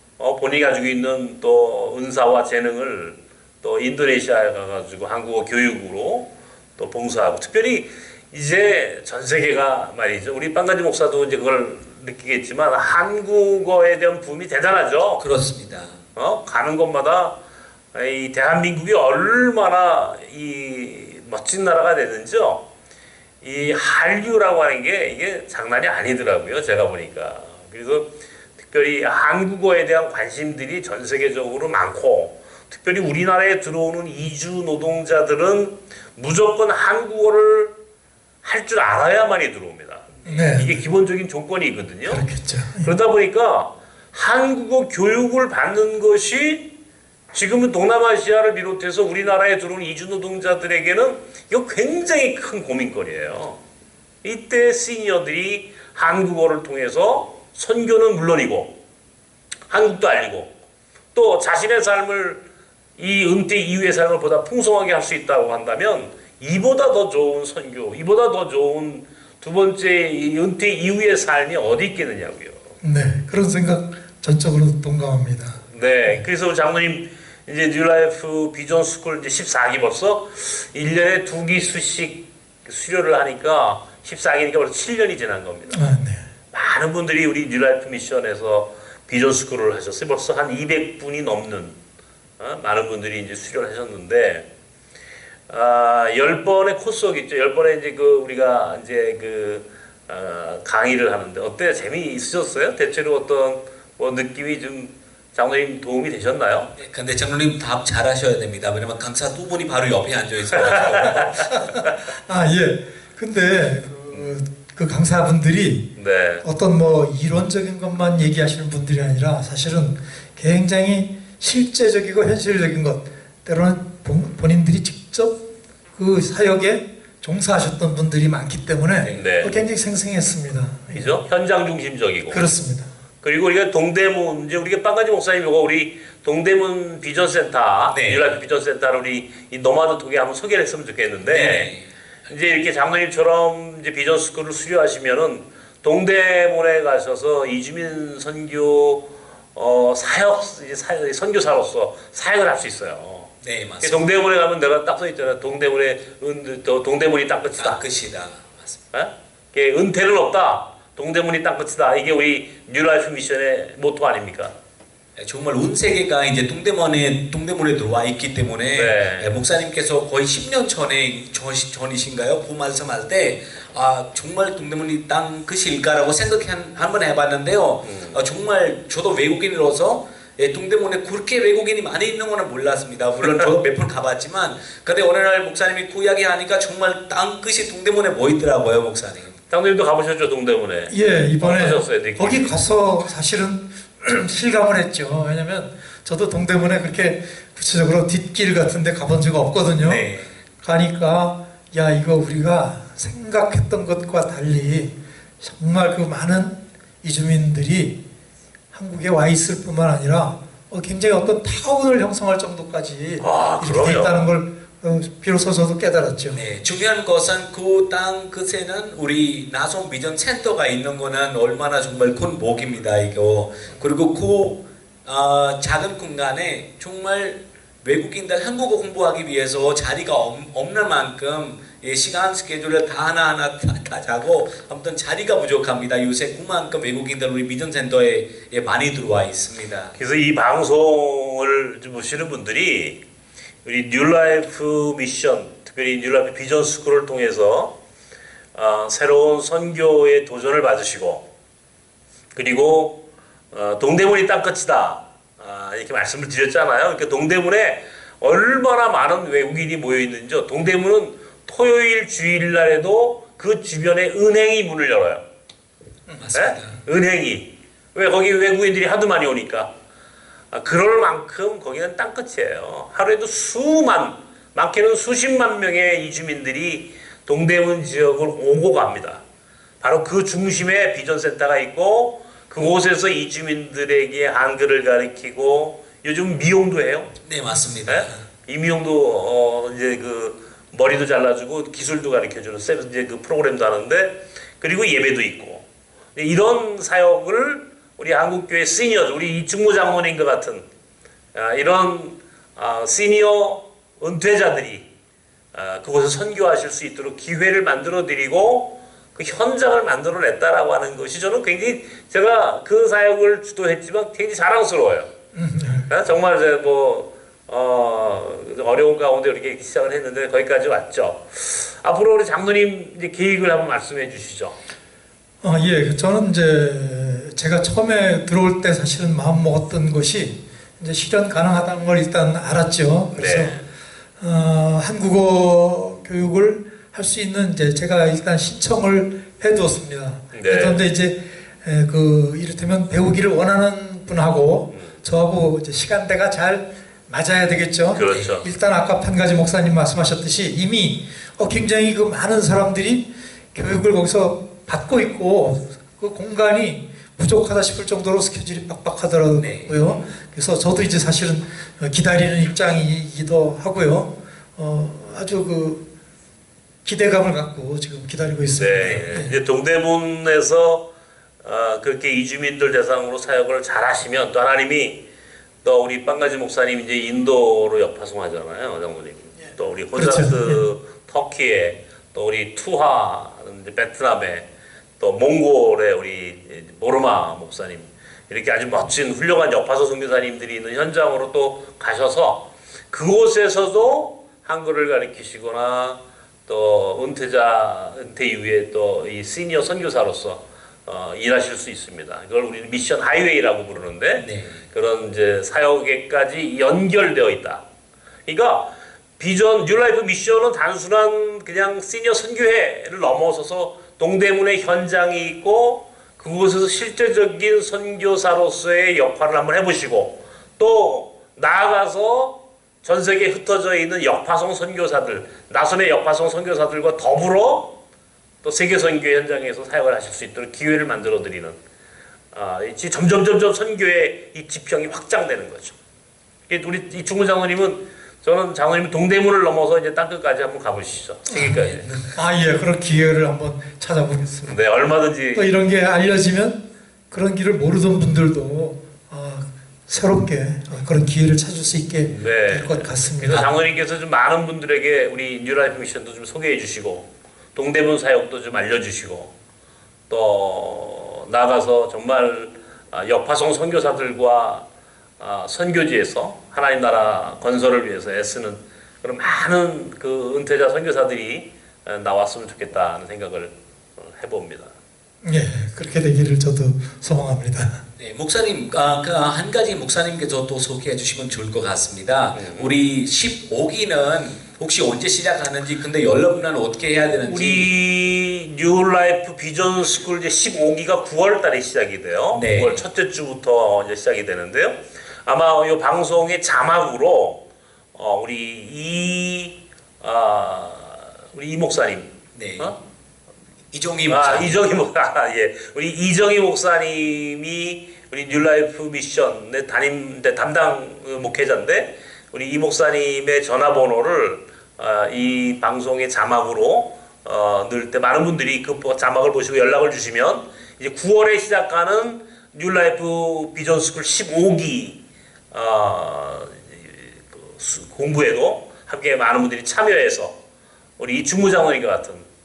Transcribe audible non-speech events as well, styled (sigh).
어, 본인이 가지고 있는 또 은사와 재능을 또 인도네시아에 가가지고 한국어 교육으로 또 봉사하고 특별히 이제 전 세계가 말이죠. 우리 빵가지 목사도 이제 그걸 느끼겠지만 한국어에 대한 붐이 대단하죠. 그렇습니다. 어? 가는 곳마다 이 대한민국이 얼마나 이 멋진 나라가 됐는지요. 이 한류라고 하는 게 이게 장난이 아니더라고요. 제가 보니까. 그래서 특별히 한국어에 대한 관심들이 전 세계적으로 많고 특별히 우리나라에 들어오는 이주 노동자들은 무조건 한국어를 할 줄 알아야만이 들어옵니다. 네. 이게 기본적인 조건이 있거든요. 그렇겠죠. 그러다 보니까 한국어 교육을 받는 것이 지금은 동남아시아를 비롯해서 우리나라에 들어온 이주 노동자들에게는 이거 굉장히 큰 고민거리예요. 이때 시니어들이 한국어를 통해서 선교는 물론이고 한국도 알리고 또 자신의 삶을 이 은퇴 이후의 삶을 보다 풍성하게 할 수 있다고 한다면 이보다 더 좋은 선교, 이보다 더 좋은 두 번째 이 은퇴 이후의 삶이 어디 있겠느냐고요. 네, 그런 생각 전적으로 동감합니다. 네, 그래서 장로님 이제 뉴라이프 비전 스쿨 이제 14기 벌써 1년에 두 기수씩 수료를 하니까 14기니까 벌써 7년이 지난 겁니다. 아, 네. 많은 분들이 우리 뉴라이프 미션에서 비전 스쿨을 하셨어요. 벌써 한 200분이 넘는 어? 많은 분들이 이제 수료를 하셨는데 아, 10번의 코스가 있죠. 10번의 이제 그 우리가 이제 그 어, 강의를 하는데 어때요? 재미있으셨어요? 대체로 어떤 뭐 느낌이 좀 장로님 도움이 되셨나요? 네, 근데 장로님 답 잘하셔야 됩니다. 왜냐면 강사 두 분이 바로 옆에 앉아 있어요. (laughs) 아, 예. 근데 그, 그 강사분들이 네. 어떤 뭐 이론적인 것만 얘기하시는 분들이 아니라 사실은 굉장히 실제적이고 현실적인 것 때로는 본- 본인들이 직접 그 사역에 종사하셨던 분들이 많기 때문에 네. 굉장히 생생했습니다. 그죠? 현장 중심적이고. 그렇습니다. 그리고 우리가 동대문 이제 우리가 빵가지 목사님 이거 우리 동대문 비전센터 네. 뉴라이프 비전센터를 우리 이 노마드 톡에 한번 소개를 했으면 좋겠는데 네. 이제 이렇게 장로님처럼 이제 비전 스쿨을 수료하시면은 동대문에 가셔서 이주민 선교 어 사역 이제 사, 선교사로서 사역을 할 수 있어요. 네, 그 맞습니다. 동대문에 가면 내가 딱 써 있잖아. 동대문에 은, 또 동대문이 땅끝이다. 땅끝이다. 맞습니다. 어? 이게 은퇴는 없다. 동대문이 땅끝이다. 이게 우리 뉴라이프 미션의 모토 아닙니까? 네, 정말 온 세계가 이제 동대문에 동대문에 들어와 있기 때문에 네. 네, 목사님께서 거의 10년 전에 전, 전이신가요? 그 말씀할 때 아, 정말 동대문이 땅 끝일까라고 생각 한- 한번 해봤는데요. 음. 어, 정말 저도 외국인으로서 예, 동대문에 그렇게 외국인이 많이 있는 거는 몰랐습니다. 물론 저도 몇 번 가봤지만 근데 어느 날 목사님이 그 이야기 하니까 정말 땅 끝이 동대문에 보이더라고요, 목사님. 장로님도 가보셨죠 동대문에? 예, 이번에 느낌이? 거기 가서 사실은 실감을 했죠. 왜냐면 저도 동대문에 그렇게 구체적으로 뒷길 같은데 가본 적 없거든요. 네. 가니까 야 이거 우리가 생각했던 것과 달리 정말 그 많은 이주민들이 한국에 와 있을 뿐만 아니라 어, 굉장히 어떤 타운을 형성할 정도까지 아, 이렇게 그럼요. 있다는 걸 어, 비로소 저도 깨달았죠. 네, 중요한 것은 그 땅 끝에는 우리 나손 비전 센터가 있는 거는 얼마나 정말 큰 복입니다, 이거. 그리고 그 어, 작은 공간에 정말 외국인들 한국어 공부하기 위해서 자리가 없, 없는 만큼 예, 시간 스케줄을 다 하나하나 다, 다 자고 아무튼 자리가 부족합니다. 요새 그만큼 외국인들 우리 비전 센터에 예, 많이 들어와 있습니다. 그래서 이 방송을 좀 보시는 분들이 우리 뉴라이프 미션, 특별히 뉴라이프 비전 스쿨을 통해서 어, 새로운 선교의 도전을 받으시고 그리고 어, 동대문이 땅끝이다 아, 이렇게 말씀을 드렸잖아요. 그러니까 동대문에 얼마나 많은 외국인이 모여 있는지요. 동대문은 토요일 주일날에도 그 주변에 은행이 문을 열어요. 맞습니다. 네? 은행이 왜 거기 외국인들이 하도 많이 오니까 아, 그럴 만큼 거기는 땅끝이에요. 하루에도 수만 많게는 수십만 명의 이주민들이 동대문 지역을 오고 갑니다. 바로 그 중심에 비전센터가 있고 그곳에서 이주민들에게 한글을 가르치고 요즘 미용도 해요. 네 맞습니다. 네? 이 미용도 어 이제 그 머리도 잘라주고 기술도 가르쳐주는 세 이제 그 프로그램도 하는데 그리고 예배도 있고 이런 사역을 우리 한국교회 시니어 우리 이충무 장모님과 같은 아, 이런 아, 시니어 은퇴자들이 아, 그곳에 선교하실 수 있도록 기회를 만들어 드리고 그 현장을 만들어냈다라고 하는 것이 저는 굉장히 제가 그 사역을 주도했지만 굉장히 자랑스러워요. 아, 정말 이제 뭐 어, 어려운 가운데 이렇게 시작을 했는데 거기까지 왔죠. 앞으로 우리 장로님 이제 계획을 한번 말씀해 주시죠. 어, 예, 저는 이제 제가 처음에 들어올 때 사실은 마음 먹었던 것이 이제 실현 가능하다는 걸 일단 알았죠. 그래서 네. 어, 한국어 교육을 할 수 있는 이제 제가 일단 신청을 해두었습니다. 네. 그런데 이제 에, 그 이를테면 배우기를 원하는 분하고 저하고 이제 시간대가 잘 맞아야 되겠죠. 그렇죠. 일단 아까 한 가지 목사님 말씀하셨듯이 이미 어, 굉장히 그 많은 사람들이 교육을 거기서 받고 있고 그 공간이 부족하다 싶을 정도로 스케줄이 빡빡하더라고요. 네. 그래서 저도 이제 사실은 어, 기다리는 입장이기도 하고요. 어, 아주 그 기대감을 갖고 지금 기다리고 있습니다. 네. 이제 동대문에서 어, 그렇게 이주민들 대상으로 사역을 잘 하시면 또 하나님이 또 우리 빵가지 목사님 이제 인도로 역파송하잖아요, 장모님. 또 우리 호자스 그렇죠. 터키에 또 우리 투하 베트남에 또 몽골에 우리 모르마 목사님 이렇게 아주 멋진 훌륭한 역파소 선교사님들이 있는 현장으로 또 가셔서 그곳에서도 한글을 가르치시거나 또 은퇴자 은퇴 이후에 또 이 시니어 선교사로서 어, 일하실 수 있습니다. 이걸 우리 미션 하이웨이라고 부르는데 네. 그런 이제 사역에까지 연결되어 있다. 그러니까 비전 뉴라이프 미션은 단순한 그냥 시니어 선교회를 넘어서서 동대문에 현장이 있고 그곳에서 실제적인 선교사로서의 역할을 한번 해보시고 또 나아가서 전 세계에 흩어져 있는 역파송 선교사들 나선의 역파송 선교사들과 더불어 또 세계 선교 현장에서 사역을 하실 수 있도록 기회를 만들어 드리는 아, 이 점점 점점 선교의 이 지평이 확장되는 거죠. 이 우리 이 중무 장로님은 저는 장로님 동대문을 넘어서 이제 땅끝까지 한번 가보시죠. 세계까지. 아, 예, 그런 기회를 한번 찾아보겠습니다. 네, 얼마든지 또 이런 게 알려지면 그런 길을 모르던 분들도 어, 새롭게 어, 그런 기회를 찾을 수 있게 네. 될것 그래서 같습니다. 장로님께서 좀 많은 분들에게 우리 뉴라이프 미션도 좀 소개해 주시고 동대문 사역도 좀 알려주시고 또 나가서 정말 아, 역파송 선교사들과 아, 선교지에서 하나님 나라 건설을 위해서 애쓰는 그런 많은 그 은퇴자 선교사들이 어, 나왔으면 좋겠다는 생각을 어, 해봅니다. 예, 그렇게 되기를 저도 소망합니다. 네, 목사님, 아, 그한 가지 목사님께서 또 소개해 주시면 좋을 것 같습니다. 네. 우리 15기는 혹시 언제 시작하는지, 근데 여러분은 어떻게 해야 되는지. 우리 뉴라이프 비전 스쿨 이제 15기가 9월 달에 시작이 돼요. 네. 9월 첫째 주부터 이제 시작이 되는데요. 아마 이 방송의 자막으로 어, 우리 이 아, 우리 이 목사님 네. 어? 이종희 아, 목사. 이정희 목사, 아, 예. 우리 이정희 목사님이 우리 뉴라이프 미션의 담임, 네, 담당 어, 목회자인데, 우리 이 목사님의 전화번호를 아, 이 방송의 자막으로 어, 넣을 때 많은 분들이 그 자막을 보시고 연락을 주시면 이제 9월에 시작하는 뉴라이프 비전 스쿨 15기 어, 그 수- 공부에도 함께 많은 분들이 참여해서 우리 이 중무장원님과 같은